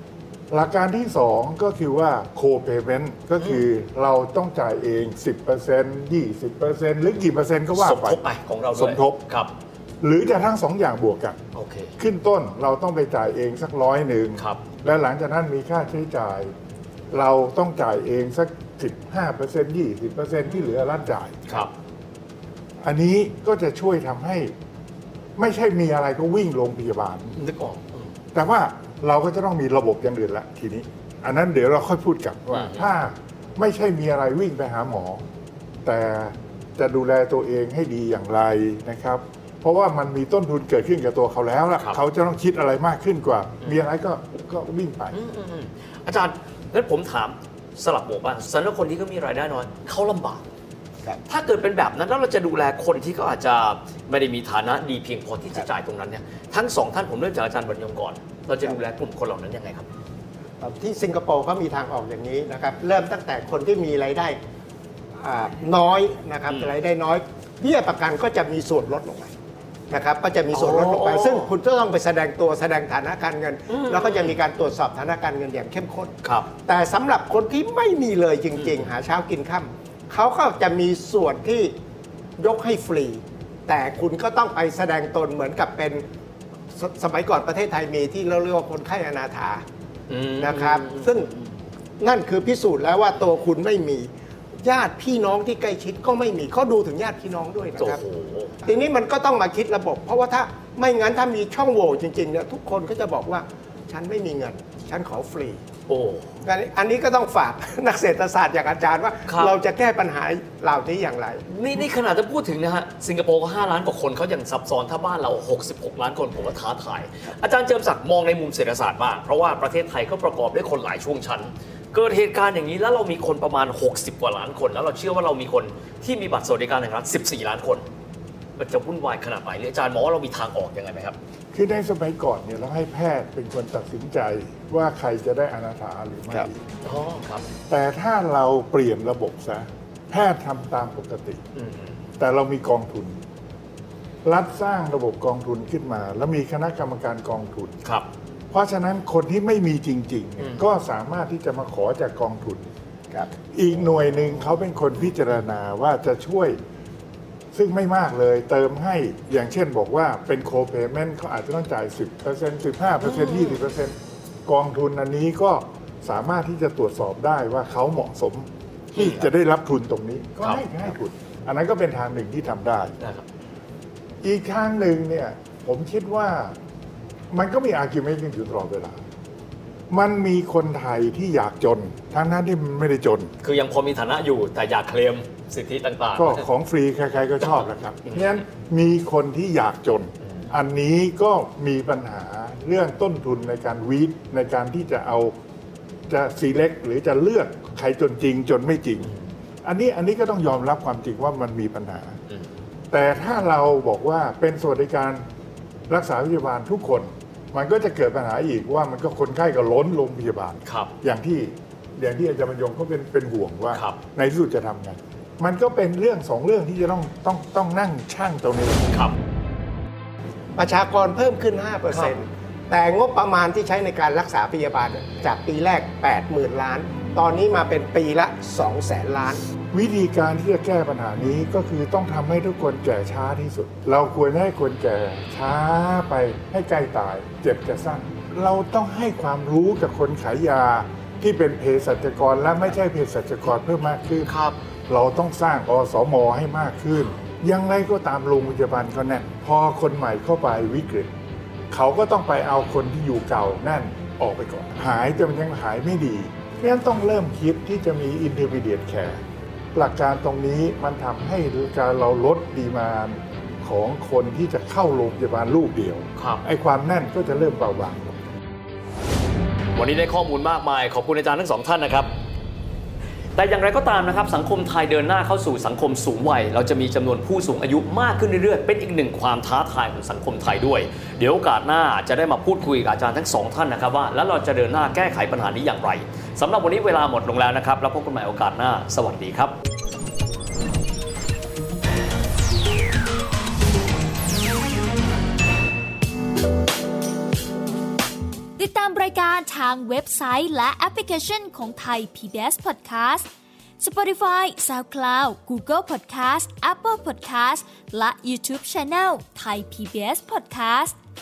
หลักการที่ 2 ก็คือว่า co-payment ก็คือเราต้องจ่ายเอง 10% 20%หรือกี่เปอร์เซ็นต์ก็ว่า สม ไป ทบไปของเราด้วย สมทบ ครับ หรือจะทั้งสองอย่างบวกกัน โอเค ขึ้นต้นเราต้องไปจ่ายเองสักร้อยหนึ่ง ครับ และหลังจากนั้นมีค่าใช้จ่าย เราต้องจ่ายเองสัก 15% 20%ที่เหลือรัฐจ่าย ครับ อันนี้ก็จะช่วยทำให้ ไม่ใช่มีอะไรก็วิ่งโรงพยาบาล นึกออกอืม แต่ว่าเราก็จะต้องมีระบบอย่างอื่นละทีนี้ อันนั้นเดี๋ยวเราค่อยพูดกันว่า อืม ถ้าไม่ใช่มีอะไรวิ่งไปหาหมอ แต่จะดูแลตัวเองให้ดีอย่างไรนะครับ เพราะว่ามันมีต้นทุนเกิดขึ้นกับตัวเขาแล้วล่ะเขาจะต้องคิดอะไรมากขึ้นกว่า มีอะไรก็ก็วิ่งไป อืมอืมอืมอาจารย์งั้นผมถามสลับหมู่บ้านสำหรับคนที่เขามีรายได้น้อยเขาลำบาก ครับ ถ้าเกิดเป็นแบบนั้นแล้วเราจะดูแลคนที่เขาอาจจะไม่ได้มีฐานะดีเพียงพอที่จะจ่ายตรงนั้นเนี่ยทั้งสองท่านผมเริ่มจากอาจารย์บรรยงก่อน เราจะดูแลกลุ่มคนเหล่านั้นยังไงครับ ที่สิงคโปร์ก็มีทางออกอย่างนี้นะครับ เริ่มตั้งแต่คนที่มีรายได้อ่าน้อยนะครับ อืม รายได้น้อยเบี้ยประกันก็จะมีส่วนลดลงไปนะครับ ก็จะมีส่วนลดลงไป อ๋อ ซึ่งคุณจะต้องไปแสดงตัวแสดงฐานะการเงิน อืม แล้วก็จะมีการตรวจสอบฐานะการเงินอย่างเข้มข้น ครับ แต่สำหรับคนที่ไม่มีเลยจริง ๆ หาเช้ากินค่ำเขาก็จะมีส่วนที่ยกให้ฟรี แต่คุณก็ต้องไปแสดงตนเหมือนกับเป็นสสมัยก่อนประเทศไทยมีที่เราเรียกว่าคนไข้อนาถา นะครับ ซึ่งนั่นคือพิสูจน์แล้วว่าตัวคุณไม่มีญาติพี่น้องที่ใกล้ชิดก็ไม่มีเขาดูถึงญาติพี่น้องด้วยนะครับ โอ้โห ทีนี้มันก็ต้องมาคิดระบบ เพราะว่าถ้าไม่งั้นถ้ามีช่องโหว่จริงๆเนี่ยทุกคนก็จะบอกว่าฉันไม่มีเงิน ฉันขอฟรี โอ้ อันนี้อันนี้ก็ต้องฝาก นักเศรษฐศาสตร์อย่างอาจารย์ว่า ครับ เราจะแก้ปัญหาเหล่านี้อย่างไร นี่นี่ขนาดจะพูดถึงนะฮะสิงคโปร์ก็5ล้านกว่าคนเขายังซับซ้อนถ้าบ้านเรา 66 ล้านคนผมว่าท้าทาย อาจารย์เจิมศักดิ์มองในมุมเศรษฐศาสตร์บ้าง เพราะว่าประเทศไทยก็ประกอบด้วยคนหลายช่วงชั้น เกิดเหตุการณ์อย่างนี้แล้วเรามีคนประมาณ 60 กว่าล้านคน แล้วเราเชื่อว่าเรามีคนที่มีบัตรสวัสดิการแห่งรัฐ 14 ล้านคน มันจะวุ่นวายขนาดไหนหรืออาจารย์มองว่าเรามีทางออกยังไงไหมครับ คือในสมัยก่อนเนี่ยเราให้แพทย์เป็นคนตัดสินใจว่าใครจะได้อนาถาหรือไม่ ครับ อ๋อครับ แต่ถ้าเราเปลี่ยนระบบซะแพทย์ทำตามปกติ อืม แต่เรามีกองทุน รัฐสร้างระบบกองทุนขึ้นมา แล้วมีคณะกรรมการกองทุน ครับ เพราะฉะนั้นคนที่ไม่มีจริงๆเนี่ย อืม ก็สามารถที่จะมาขอจากกองทุน ครับ อีกหน่วยหนึ่งเขาเป็นคนพิจารณาว่าจะช่วย ซึ่งไม่มากเลยเติมให้อย่างเช่นบอกว่าเป็นโคเ a เมนต์เขาอาจจะต้องจ่าย 10% 15% 20%กองทุนอันนี้ก็สามารถที่จะตรวจสอบได้ว่าเขาเหมาะสมที่จะได้รับทุนตรงนี้ก็ให้ให้ทุนอันนั้นก็เป็นทางหนึ่งที่ทำได้ นะครับ อีกข้างหนึ่งเนี่ยผมคิดว่ามันก็มีอาร์กิวเมนต์อยู่ตลอดเวลา มันมีคนไทยที่อยากจน ทั้งนั้นที่มันไม่ได้จน คือยังพอมีฐานะอยู่แต่อยากเคลมสิทธิต่างๆ ก็ของฟรีใครๆก็ชอบนะครับเพราะฉะนั้นมีคนที่อยากจน อันนี้ก็มีปัญหาเรื่องต้นทุนในการวีดในการที่จะเอาจะซีเล็กหรือจะเลือกใครจนจริงจนไม่จริง อันนี้อันนี้ก็ต้องยอมรับความจริงว่ามันมีปัญหา อืม แต่ถ้าเราบอกว่าเป็นสวัสดิการรักษาพยาบาลทุกคน มันก็จะเกิดปัญหาอีกว่ามันก็คนไข้ก็ล้นโรงพยาบาล ครับ อย่างที่อย่างที่อาจารย์บรรยงเขาเป็นเป็นห่วงว่า ครับ ในที่สุดจะทำไงมันก็เป็นเรื่องสองเรื่องที่จะต้องต้องต้องนั่งช่างตรงนี้ ครับ ประชากรเพิ่มขึ้น ครับ 5%แต่งบประมาณที่ใช้ในการรักษาพยาบาลเนี่ยจากปีแรก 80,000 ล้าน ตอนนี้มาเป็นปีละ 200,000 ล้าน วิธีการที่จะแก้ปัญหานี้ก็คือต้องทำให้ทุกคนแก่ช้าที่สุด เราควรให้คนแก่ช้าไปให้ใกล้ตาย เจ็บจะสั้น เราต้องให้ความรู้กับคนขายยาที่เป็นเภสัชกรและไม่ใช่เภสัชกรเพิ่มมากขึ้น ครับ เราต้องสร้างอสมให้มากขึ้น ยังไงก็ตามโรงพยาบาลก็แน่นพอคนใหม่เข้าไปวิกฤต เขาก็ต้องไปเอาคนที่อยู่เก่านั่นออกไปก่อน หายแต่มันยังหายไม่ดี เพราะฉะนั้นต้องเริ่มคิดที่จะมี intermediate care หลักการตรงนี้มันทำให้การเราลดดีมานของคนที่จะเข้าโรงพยาบาลลูกเดียว ครับ ไอ้ความแน่นก็จะเริ่มเบาบางลง วันนี้ได้ข้อมูลมากมาย ขอบคุณอาจารย์ทั้งสองท่านนะครับ แต่อย่างไรก็ตามนะครับ สังคมไทยเดินหน้าเข้าสู่สังคมสูงวัย เราจะมีจำนวนผู้สูงอายุมากขึ้นเรื่อยๆ เป็นอีกหนึ่งความท้าทายของสังคมไทยด้วย เดี๋ยวโอกาสหน้าจะได้มาพูดคุยกับอาจารย์ทั้งสองท่านนะครับว่า แล้วเราจะเดินหน้าแก้ไขปัญหานี้อย่างไรสำหรับวันนี้เวลาหมดลงแล้วนะครับ แล้วพบกันใหม่โอกาสหน้า สวัสดีครับ ติดตามรายการทางเว็บไซต์และแอปพลิเคชันของไทย PBS Podcast Spotify SoundCloud Google Podcast Apple Podcast และ YouTube Channel ไทย PBS Podcast